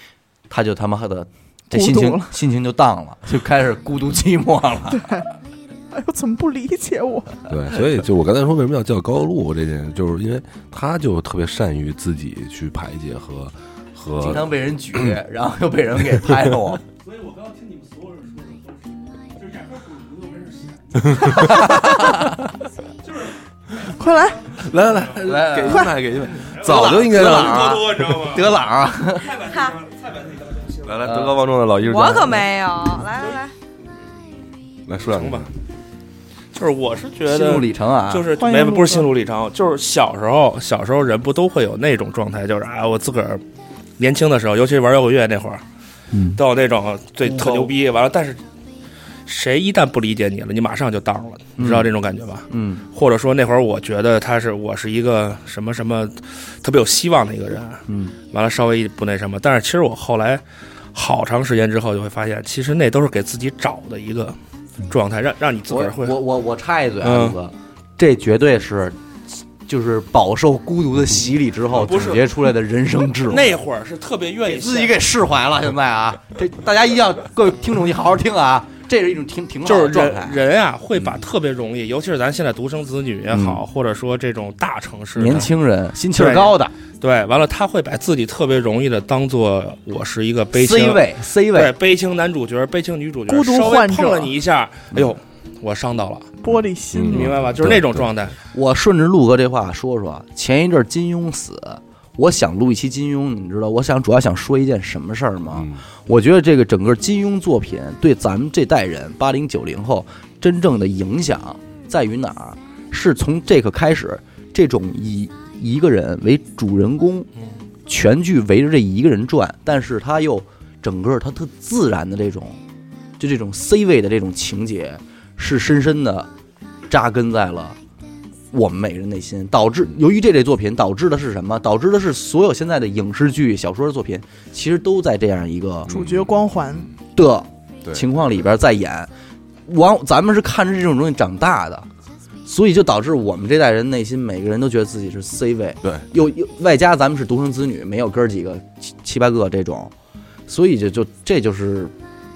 他就他妈的这心孤独情了心情就荡了，就开始孤独寂寞了。哎呦，怎么不理解我？对，所以就我刚才说为什么要叫高露这件事，就是因为他就特别善于自己去排解和和经常被人举，然后又被人给拍着我。快来，来来来来给一来麦，给 一麦，早就应该德让朗啊 德朗啊，来来，德高望重的老艺术家，我可没有，来来来，来说两句吧。就是我是觉心路得，里程啊，就是欢迎没陆不是哥心路历程，就是小时候小时候人不都会有那种状态，就是啊，我自个儿年轻的时候，尤其玩摇滚乐那会儿，嗯都有那种最特牛逼，完了，但是谁一旦不理解你了，你马上就当了，你知道这种感觉吧？嗯或者说那会儿我觉得他是我是一个什么什么特别有希望的一个人，嗯，完了稍微不那什么，但是其实我后来好长时间之后就会发现，其实那都是给自己找的一个状态，让让你自个我儿会我我我插一嘴啊，嗯陆哥，这绝对是就是饱受孤独的洗礼之后不总是结出来的人生智慧。 那会儿是特别愿意给自己给释怀了。现在啊，这大家一定要各位听众，你好好听啊，这是一种挺挺好就的是状人态。人啊，会把特别容易，尤其是咱现在独生子女也嗯好，或者说这种大城市的年轻人心气儿高的对，完了他会把自己特别容易的当做我是一个悲情 C 位 C 对位，悲情男主角、悲情女主角，孤独稍微患者碰了你一下，哎呦，我伤到了，玻璃心嗯你了，明白吧？就是那种状态，我顺着陆哥这话说说，前一阵儿金庸死，我想录一期金庸，你知道，我想主要想说一件什么事儿吗？嗯，我觉得这个整个金庸作品对咱们这代人八零九零后真正的影响在于哪儿？是从这个开始，这种以一个人为主人公，全剧围着这一个人转，但是他又整个他特自然的这种，就这种 C 位的这种情节，是深深的扎根在了。我们每个人内心导致，由于这类作品导致的是什么？导致的是所有现在的影视剧、小说的作品，其实都在这样一个主角光环，的对情况里边再演，往咱们是看着这种东西长大的，所以就导致我们这代人内心每个人都觉得自己是 C 位，对，又又外加咱们是独生子女，没有哥儿几个七七八个这种，所以就就这就是